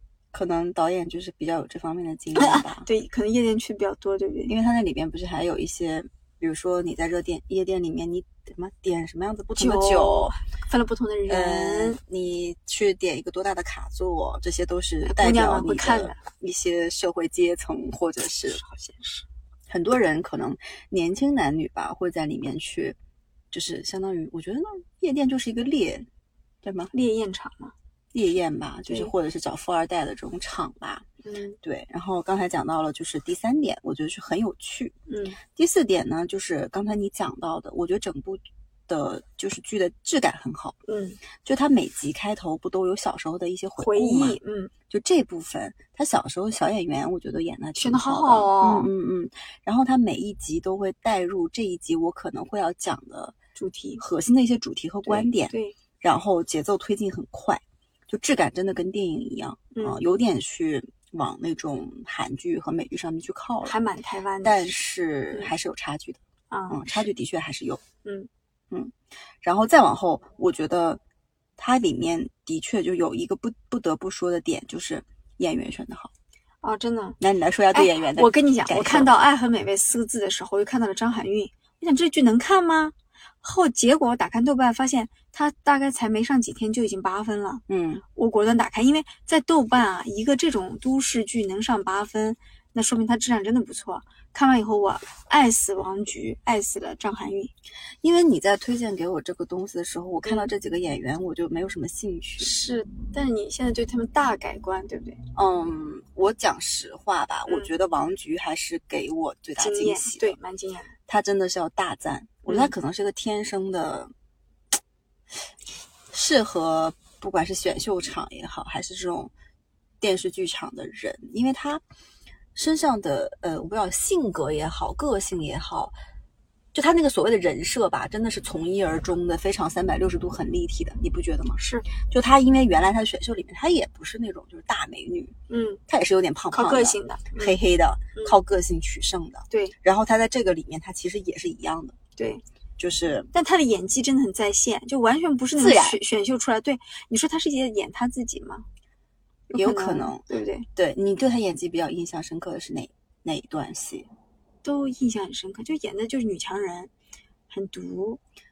可能导演就是比较有这方面的经验吧 对，可能夜店去比较多，对不对？因为他那里边不是还有一些，比如说你在热店夜店里面你什么点什么样子不同的酒，分了不同的人，嗯，你去点一个多大的卡座，这些都是哎代姑娘表们会你看的的一些社会阶层，或者是好现实。很多人可能年轻男女吧，会在里面去，就是相当于我觉得那夜店就是一个猎，对吗？烈焰场嘛，夜宴吧，就是对或者是找富二代的这种场吧，嗯对。然后刚才讲到了，就是第三点，我觉得是很有趣。嗯第四点呢，就是刚才你讲到的，我觉得整部的就是剧的质感很好，嗯，就它每集开头不都有小时候的一些回顾嘛忆，嗯，就这部分，他小时候小演员，我觉得演的选的得好好哦嗯嗯嗯。然后他每一集都会带入这一集我可能会要讲的主题核心的一些主题和观点，对，然后节奏推进很快，就质感真的跟电影一样嗯，啊、有点去往那种韩剧和美剧上面去靠了，还蛮台湾的，但是还是有差距的，啊，嗯，差距的确还是有。嗯然后再往后，我觉得它里面的确就有一个不不得不说的点，就是演员选的好。哦，真的，哎那你来说一下对演员的、我跟你讲，感我受看到“爱很美味”四个字的时候，我又看到了张含韵，我想这剧能看吗？后结果我打开豆瓣，发现她大概才没上几天就已经八分了。嗯，我果断打开，因为在豆瓣啊，一个这种都市剧能上八分，那说明它质量真的不错。看完以后，我爱死王菊，爱死了张含韵。因为你在推荐给我这个东西的时候，我看到这几个演员，我就没有什么兴趣。是，但是你现在对他们大改观，对不对？嗯，我讲实话吧，嗯我觉得王菊还是给我最大惊惊艳，喜。，对，蛮惊艳的。她真的是要大赞，我觉得她嗯可能是个天生的，适合不管是选秀场也好，还是这种电视剧场的人，因为她身上的呃，我不知道性格也好，个性也好。就她那个所谓的人设吧，真的是从一而终的，非常三百六十度，很立体的，你不觉得吗？是，就她，因为原来她选秀里面，她也不是那种就是大美女，嗯，她也是有点胖胖靠的，个性的，嗯黑黑的，嗯靠个性取胜的。对然后她在这个里面，她其实也是一样的，对。就是但他的演技真的很在线，就完全不是那种自然选选秀出来。对，你说他是演演他自己吗？有可可能，对不对？对你对她演技比较印象深刻的是哪哪一段戏？都印象很深刻，就演的就是女强人，很毒，